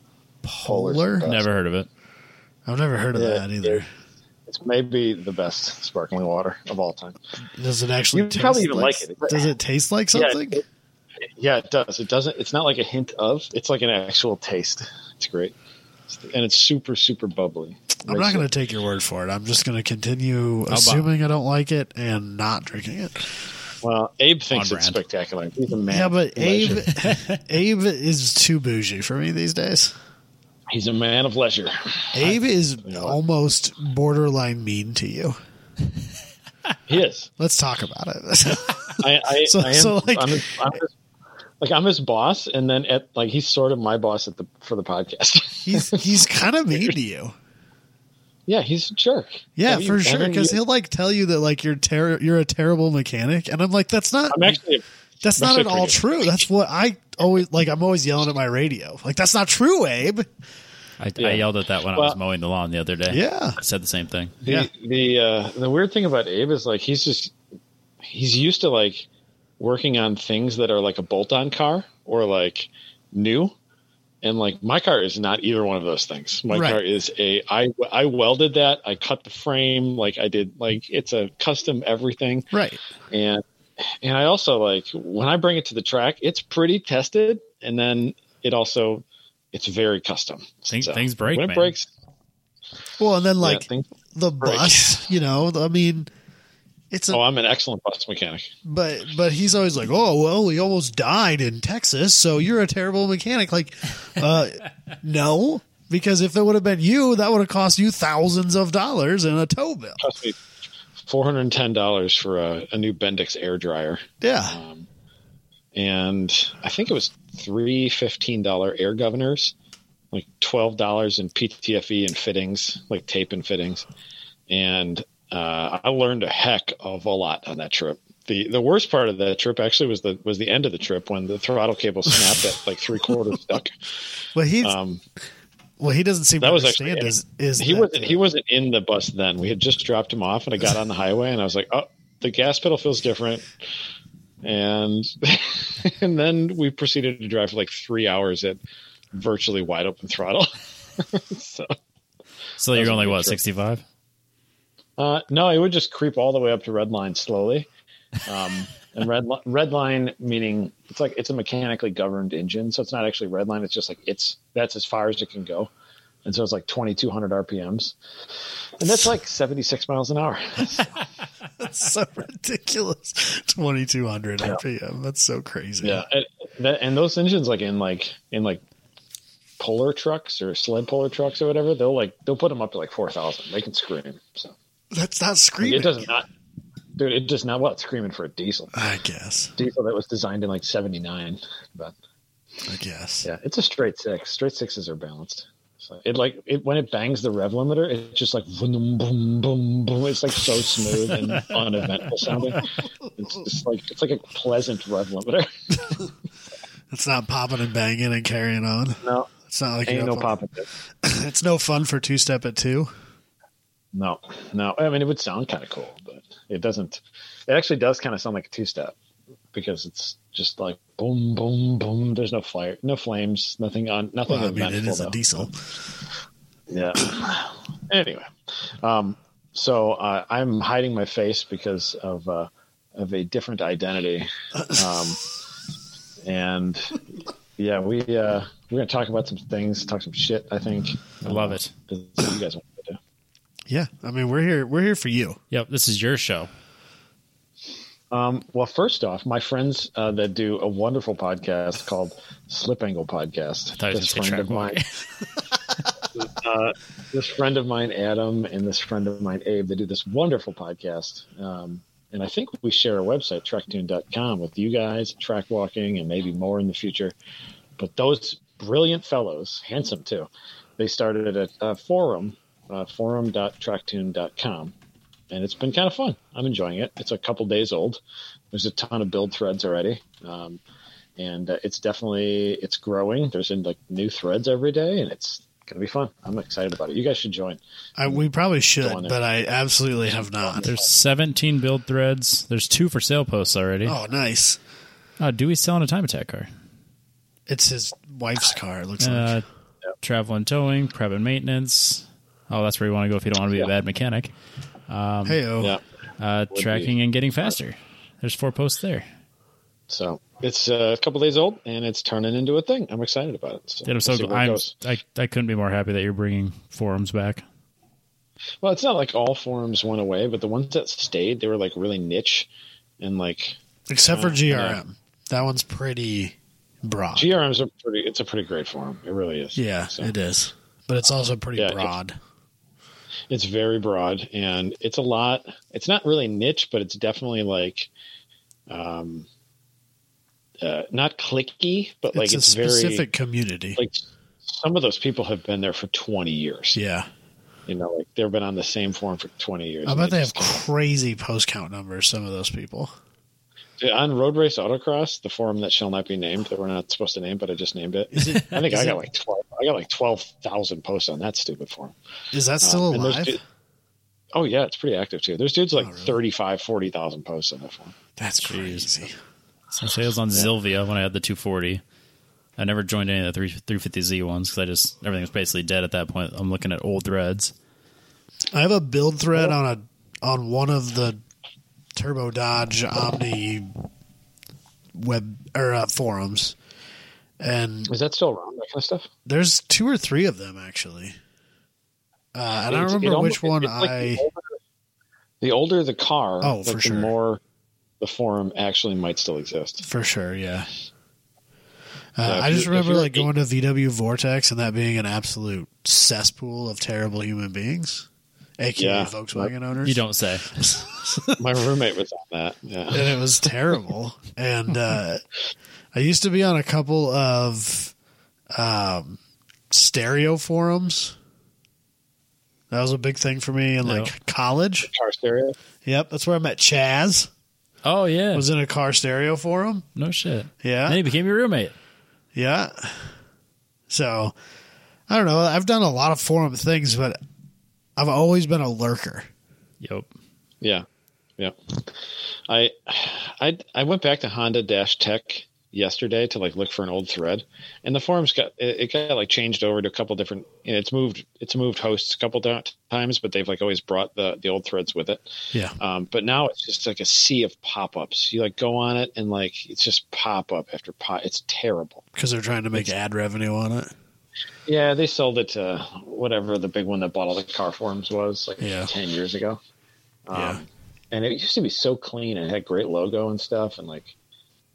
Polar? Polar's the best. Never heard of it. I've never heard of Yeah, that either. It's maybe the best sparkling water of all time. Does it actually? You taste probably even like, like it. Does it taste like Yeah, something? it- Yeah, it does. It doesn't. It's not like a hint of. It's like an actual taste. It's great, and it's super super bubbly. I'm not going to take your word for it. I'm just going to continue assuming I don't like it and not drinking it. Well, Abe thinks On it's brand. spectacular. He's a man. yeah, of but leisure. Abe, Abe is too bougie for me these days. He's a man of leisure. Abe is know what? almost borderline mean to you. He is. Let's talk about it. I, I, So- I am, so, like- I'm, his, I'm his, like I'm his boss, and then at like he's sort of my boss at the for the podcast. he's he's kind of mean to you. yeah, he's a jerk. Yeah, Have you for sure. ever- Because he'll like tell you that like you're ter- you're a terrible mechanic, and I'm like, that's not I'm actually that's not actually at all pretty true. That's what I always like. I'm always yelling at my radio, like that's not true, Abe. I, Yeah. I yelled at that when I was Well- mowing the lawn the other day. Yeah, I said the same thing. the yeah. the uh, the weird thing about Abe is like he's just he's used to like working on things that are like a bolt on car or like new. And like my car is not either one of those things. My Right. car is a I I welded that. I cut the frame. Like I did. Like it's a custom everything. right. and and I also like when I bring it to the track, it's pretty tested, and then it also it's very custom. Things- things break, when it man. breaks. Well, and then yeah, like things- the break. bus, you know, I mean, it's a, oh, I'm an excellent bus mechanic. but but he's always like, oh well, we almost died in Texas, so you're a terrible mechanic. Like, uh, no, because if it would have been you, that would have cost you thousands of dollars in a tow bill. Cost me four hundred and ten dollars for a, a new Bendix air dryer, Yeah, Um, and I think it was three $15 air governors, like $12 in PTFE E and fittings, like tape and fittings. And uh, I learned a heck of a lot on that trip. The, the worst part of that trip actually was the was the end of the trip when the throttle cable snapped at like three quarters stuck. Well, he Um, well he doesn't seem to that was understand. actually- is is he that- wasn't he wasn't in the bus then. We had just dropped him off, and I got on the highway, and I was like, "Oh, the gas pedal feels different." And and then we proceeded to drive for like three hours at virtually wide open throttle. So you're so That was going like a what, good trip. sixty five? uh, no, it would just creep all the way up to red line slowly. Um, and red li- red line meaning it's like it's a mechanically governed engine, so it's not actually red line. It's just like it's that's as far as it can go, and so it's like twenty two hundred RPMs, and that's like seventy six miles an hour. so ridiculous. Twenty two hundred RPM. That's so crazy. yeah and, that, and those engines like in like in like polar trucks or sled polar trucks or whatever they'll like they'll put them up to like 4000 they can scream so that's not screaming. it does not dude it does not well it's screaming for a diesel I guess. diesel that was designed in like 79 but I guess. yeah it's a straight six straight sixes are balanced so it like it when it bangs the rev limiter it just like boom boom boom boom it's like so smooth and uneventful sounding it's just like it's like a pleasant rev limiter It's not popping and banging and carrying on. no It's not like ain't you're no up on- popping It's no fun for two step at two. No, no. I mean, it would sound kind of cool, but it doesn't. It actually does kind of sound like a two-step because it's just like boom, boom, boom. There's no fire, no flames, nothing on, nothing. Well, I mean, it eventful, is a though. diesel. Yeah. anyway, um, so uh, I'm hiding my face because of uh, of a different identity, um, and yeah, we uh, we're gonna talk about some things, talk some shit. I think I love it. That's what you guys want to do. Yeah, I mean, we're here. We're here for you. Yep, this is your show. Um, well, first off, my friends uh, that do a wonderful podcast called Slip Angle Podcast. thought you were gonna say friend of mine, uh, this friend of mine, Adam, and this friend of mine, Abe, they do this wonderful podcast. Um, and I think we share a website, trektune.com, with you guys, track walking, and maybe more in the future. But those brilliant fellows, handsome too, they started a, a forum, uh, forum.tracktune.com. And it's been kind of fun. I'm enjoying it. It's a couple days old. There's a ton of build threads already. Um, and uh, it's definitely it's growing. There's in like new threads every day, and it's gonna be fun. I'm excited about it. You guys should join. I, we probably on should, there. but I absolutely have not. There's seventeen build threads. There's two for sale posts already. Oh, Oh, nice! Dewey's selling a time attack car. It's his wife's car. It looks Uh, like. travel and towing, prep and maintenance. Oh, that's where you want to go if you don't want to be a Yeah. bad mechanic. Hey, oh, Uh, be- tracking and getting faster. There's four posts there. So it's uh, a couple days old, and it's turning into a thing. I'm excited about it. So Dude, I'm we'll so see gl- where it I'm, goes. I I couldn't be more happy that you're bringing forums back. Well, it's not like all forums went away, but the ones that stayed, they were like really niche, and like except for uh, GRM. That one's pretty broad. GRM's a pretty. It's a pretty great forum. It really is. yeah, So- it is, but it's also pretty Yeah, it's- broad. it's very broad and it's a lot it's not really niche but it's definitely like um uh, not clicky but like it's, it's, a very specific community. like some of those people have been there for 20 years yeah, you know like they've been on the same forum for 20 years I and bet they have just- crazy post count numbers. Some of those people. on road race autocross the forum that shall not be named that we're not supposed to name but i just named it, i think is i got it- like 12 i got like 12000 posts on that stupid forum Is that still Um, and there's alive? du- oh yeah it's pretty active too there's dudes like Oh, really? thirty-five, forty thousand 35 40000 posts on that forum That's Jeez. crazy. So I was on Zilvia when I had the 240. I never joined any of the 3, 350Z ones because I just everything was basically dead at that point. I'm looking at old threads. I have a build Oh. thread on a on one of the Turbo Dodge Omni web or uh, forums, and Is that still around? That kind of stuff. there's two or three of them actually. Uh, I don't It's- it remember almost- which one it's like I. the, older, the older the car, Oh, like for the sure. more the forum actually might still exist. For sure, yeah. Uh, Yeah, if I you- just if remember you're like eight- going to VW Vortex and that being an absolute cesspool of terrible human beings, aka Yeah. Volkswagen owners. You don't say. My roommate was on that. Yeah, and it was terrible. and uh, I used to be on a couple of um, stereo forums. That was a big thing for me in No. like college. Car stereo. Yep, that's where I met Chaz. Oh yeah, Was in a car stereo forum. no shit. Yeah, Then he became your roommate. yeah. So I don't know. I've done a lot of forum things, but I've always been a lurker. Yep. Yeah, yeah. I, I, I went back to Honda Dash Tech yesterday to like look for an old thread, and the forums got it, it got like changed over to a couple different. You know, it's moved it's moved hosts a couple di- times, but they've like always brought the the old threads with it. Yeah. Um, but now it's just like a sea of pop ups. You like go on it and like it's just pop up after pop. It's terrible. because they're trying to make ad revenue on it. Yeah, they sold it to whatever the big one that bought all the car forums was like Yeah. 10 years ago. Um, Yeah. And it used to be so clean and it had great logo and stuff. And like